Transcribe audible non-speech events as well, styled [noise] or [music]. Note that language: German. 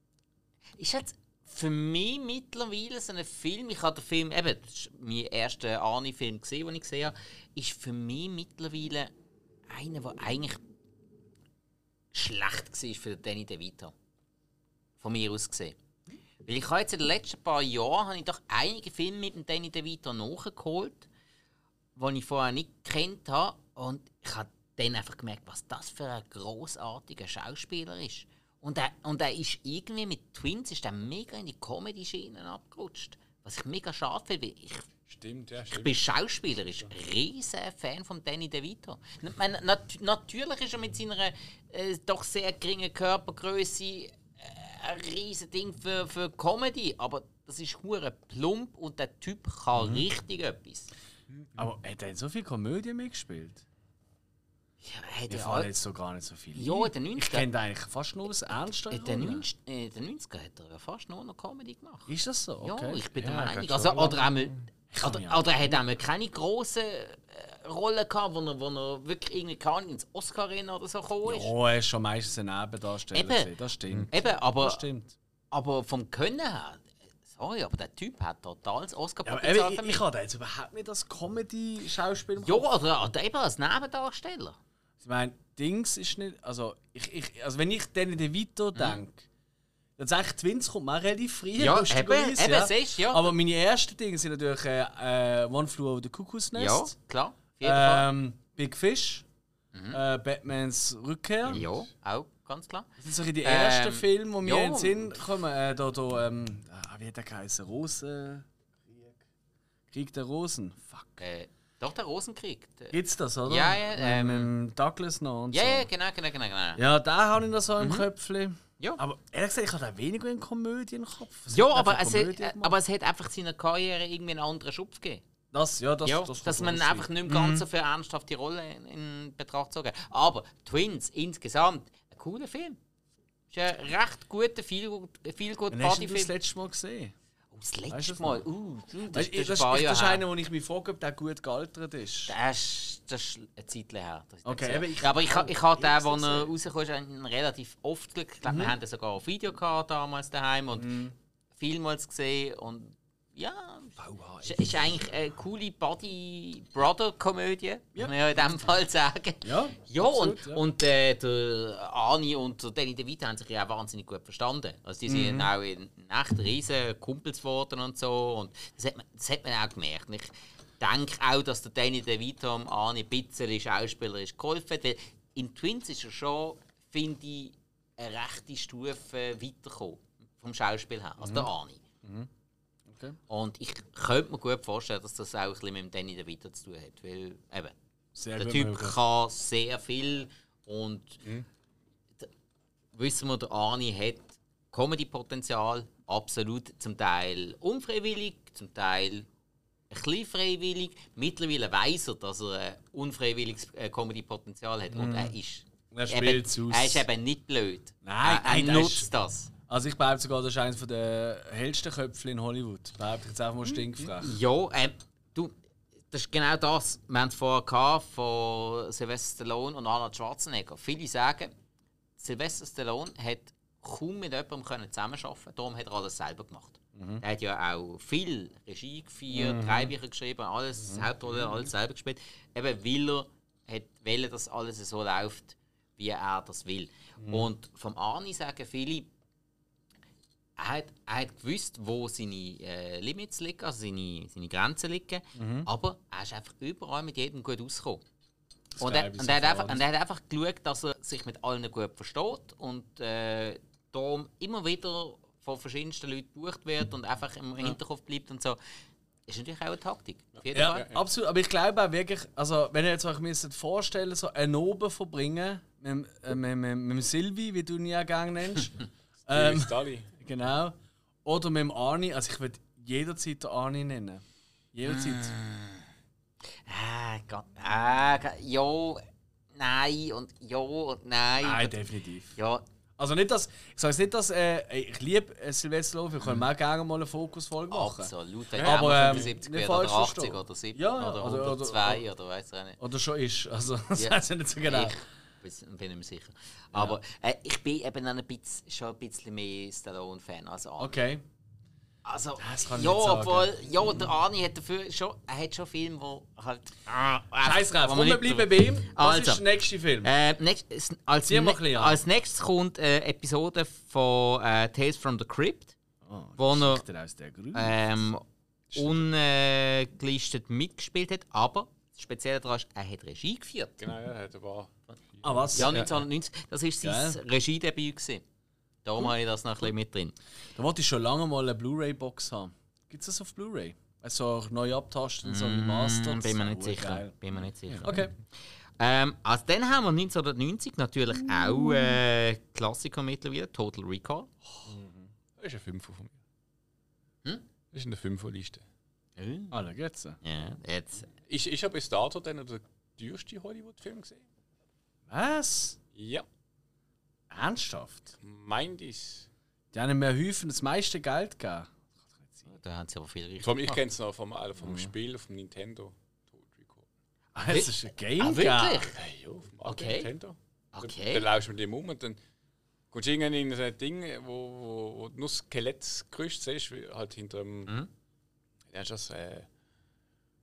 ist jetzt für mich mittlerweile so ein Film, ich habe den Film, eben, das ist mein erster gesehen, den ich gesehen habe, ist für mich mittlerweile einer, der eigentlich schlecht war für Danny DeVito. Von mir aus gesehen. Weil ich habe jetzt in den letzten paar Jahren habe ich doch einige Filme mit dem Danny DeVito nachgeholt, die ich vorher nicht gekannt habe. Und ich habe dann einfach gemerkt, was das für ein großartiger Schauspieler ist. Und er, und er ist irgendwie mit Twins ist er mega in die Comedy-Schiene abgerutscht. Was ich mega schade finde, weil ich Stimmt, ja, ich stimmt. bin schauspielerisch riesen Fan von Danny DeVito. Ich meine, nat natürlich ist er mit seiner äh, doch sehr geringen Körpergröße äh, ein riesen Ding für, für Comedy, aber das ist hure plump und der Typ kann Mhm. richtig etwas. Aber hat er in so viel Komödie mitgespielt? Ja, er ja fallen all- jetzt so gar nicht so viele. Ja, in den Ich 90er. kenne eigentlich fast nur das Ernste. in den 90 äh, in den 90er hat er ja fast nur noch Comedy gemacht. Ist das so? Ja, Okay. ich bin Ja, der Meinung. geht Also, oder, einmal, oder, auch- oder er hat einmal keine grossen äh, Rollen gehabt, wo er, wo er wirklich irgendwie kann, ins Oscar-Rennen oder so gekommen ist. Ja, er ist schon meistens ein Nebendarsteller. Eben. Das stimmt. Eben, aber, Das stimmt. aber vom Können her, sorry, aber der Typ hat Ja, aber Oscar-Potenzial für ich, mich. ich habe jetzt überhaupt nicht das Comedy-Schauspiel im Ja, oder, oder eben als Nebendarsteller. Ich meine, Dings ist nicht. Also, ich, ich, also wenn ich Danny DeVito denke, dann sage ich, Twins kommt auch relativ früh. Mhm. Ja, eben, eben, siehst du, ja. Aber meine ersten Dinge sind natürlich äh, äh, One Flew Over the Cuckoo's Ja, Nest. klar. jeden Fall. Ähm, Big Fish, äh, Batmans Rückkehr. Ja, auch, ganz klar. Das sind so die ersten Ähm, Filme, die mir ja. in den Sinn kommen. Äh, da, da, ähm, ah, wie hat der geheißen? Rosen. Krieg der Rosen. Fuck. Äh, doch, der Rosenkrieg. Der, Gibt's das, oder? Ja, ja, Ähm, ähm, mit Douglas noch und ja, so. ja, genau, genau, genau. genau. Ja, da habe ich noch so im Köpfchen. Ja. Aber ehrlich gesagt, ich habe da weniger in Komödie im Kopf. Was Ja, er aber es, hat, aber es hat einfach seiner Karriere irgendwie einen anderen Schubs gegeben. Das, ja, das, ja, das dass man schon einfach sein. nicht mehr ganz so für ernsthafte Rolle in, in Betracht zogen. Aber Twins insgesamt, ein cooler Film. Ist ein recht guter, viel, viel gut Wann hast du das Partyfilm. letzte Mal gesehen? Das Weißt du letzte das Mal, uh, das, Das, das, ist, das ist einer, wo ich mich frage, ob der gut gealtert ist. Das ist, das ist eine Zeit her. ich den Okay, aber habe. ich- ja, aber ich, ha- ich hatte ich den, als er rausgekommen ist, relativ oft gesehen. Ich glaube, Mhm. wir haben den sogar auf Video gehabt damals daheim und vielmals gesehen. Und ja, ist, ist eigentlich eine coole Body-Brother-Komödie, muss man ja in dem Fall sagen. Ja, Ja, absolut, und, ja. und äh, der Ani und der Danny DeVito haben sich ja auch wahnsinnig gut verstanden. Also die sind Mhm. auch in echt riesen Kumpels geworden und so. Und das hat man, das hat man auch gemerkt. Und ich denke auch, dass der Danny DeVito am Ani ein bisschen schauspielerisch geholfen hat. Weil in Twins ist er schon, finde ich, eine rechte Stufe weitergekommen. Vom Schauspiel her. Also der Ani. Okay. Und ich könnte mir gut vorstellen, dass das auch ein bisschen mit dem Danny DeVito zu tun hat. Weil eben, Sehr der Typ möglich. kann sehr viel und d- wissen wir, der Ani hat Comedy-Potenzial, absolut zum Teil unfreiwillig, zum Teil ein bisschen freiwillig. Mittlerweile weiß er, dass er ein unfreiwilliges äh, Comedy-Potenzial hat und er ist, Mhm. Er eben, aus. er ist eben nicht blöd. Nein, er, er nein, nutzt ist- das. Also ich behaupte sogar, das ist eines der hellsten Köpfe in Hollywood. Behaupte ich jetzt einfach mal stinkfrech. Ja, ähm, du, das ist genau das. Wir haben es vorher von Sylvester Stallone und Arnold Schwarzenegger. Viele sagen, Sylvester Stallone hat kaum mit jemandem können zusammenarbeiten darum hat er alles selber gemacht. Er hat ja auch viel Regie geführt, Drehbücher geschrieben, alles, Hauptrolle, alles selber gespielt. Eben weil er hat wollte, dass alles so läuft, wie er das will. Und vom Arni sagen viele, er hat, er hat gewusst, wo seine äh, Limits liegen, also seine, seine Grenzen liegen, aber er ist einfach überall mit jedem gut ausgekommen. Und er, und, er hat einfach, und er hat einfach geschaut, dass er sich mit allen gut versteht und äh, darum immer wieder von verschiedensten Leuten gebucht wird und einfach im Hinterkopf bleibt und so. Ist natürlich auch eine Taktik. Auf jeden Ja, Fall. absolut. Aber ich glaube auch wirklich, also wenn ihr jetzt euch müsstet vorstellen, so einen Oben verbringen mit, äh, mit, mit, mit Silvi, wie du ihn ja gerne nennst. [laughs] ähm. Genau. Oder mit dem Arni. Also ich würde jederzeit den Arni nennen. Jederzeit. Ah, Gott. Ah, Gott. ja, nein und ja und nein. Nein, definitiv. Ja, Also nicht, dass, ich sage nicht, dass äh, ich liebe äh, Sylvester Stallone, wir können auch gerne mal eine Fokusfolge machen. absolut. Aber, Aber ähm, 75 nicht oder falsch 80 verstehen. oder 70 Ja, ja, oder oder- oder- 102 oder, weiß ich nicht. Oder schon ist. Also das Ja. weiß ich nicht so genau. Ich bin, bin ich mir sicher. Aber äh, ich bin eben ein bisschen, schon ein bisschen mehr Stallone-Fan als Arnie. Okay. Also, Das kann ich ja, nicht sagen. obwohl, ja, der Arnie hat dafür schon, er hat schon Filme, wo halt... Ah, Scheiß drauf. wir nicht bleiben bei wem? Was Also. ist der nächste Film? Äh, nächst, als, ne, ein bisschen an. als nächstes kommt eine Episode von äh, Tales from the Crypt, oh, wo er ähm, ungelistet mitgespielt hat, aber das Spezielle daran ist, er hat Regie geführt. Genau, ja, hat aber. Ah, was? Ja, 1990, das war sein Geil. Regiedebüt. gewesen. Darum habe ich das noch ein bisschen mit drin. Da wollte ich schon lange mal eine Blu-ray-Box haben. Gibt es das auf Blu-ray? Also auch neu abtasten, so wie Master. Mm, bin mir nicht sicher. geil. Bin mir nicht sicher. Okay. Ähm, also dann haben wir 1990 natürlich auch äh, Klassiker mittlerweile, Total Recall. Das ist ein Fünfer von mir. Hm? Das ist in der Fünferliste. Ah, da geht's. Ja, jetzt. Ich, ich habe bis dato dann der teuerste Hollywood-Film gesehen. Was? Ja, Ernsthaft? meint ich. Die haben mir häufig das meiste Geld gegeben. Da haben sie aber viel richtig allem, ich kenne es noch vom, also vom Spiel vom Nintendo. Total Recall. Ah, das ist ein Game. Ah, wirklich? Hey, ja, vom alten Okay. Nintendo. Okay. Dann laufst du mit dem um und dann kommst du irgendwann in so ein Ding, wo, wo, wo du nur Skelettgerüst siehst, wie halt hinter dem. Mhm. Ja, ist das. Äh,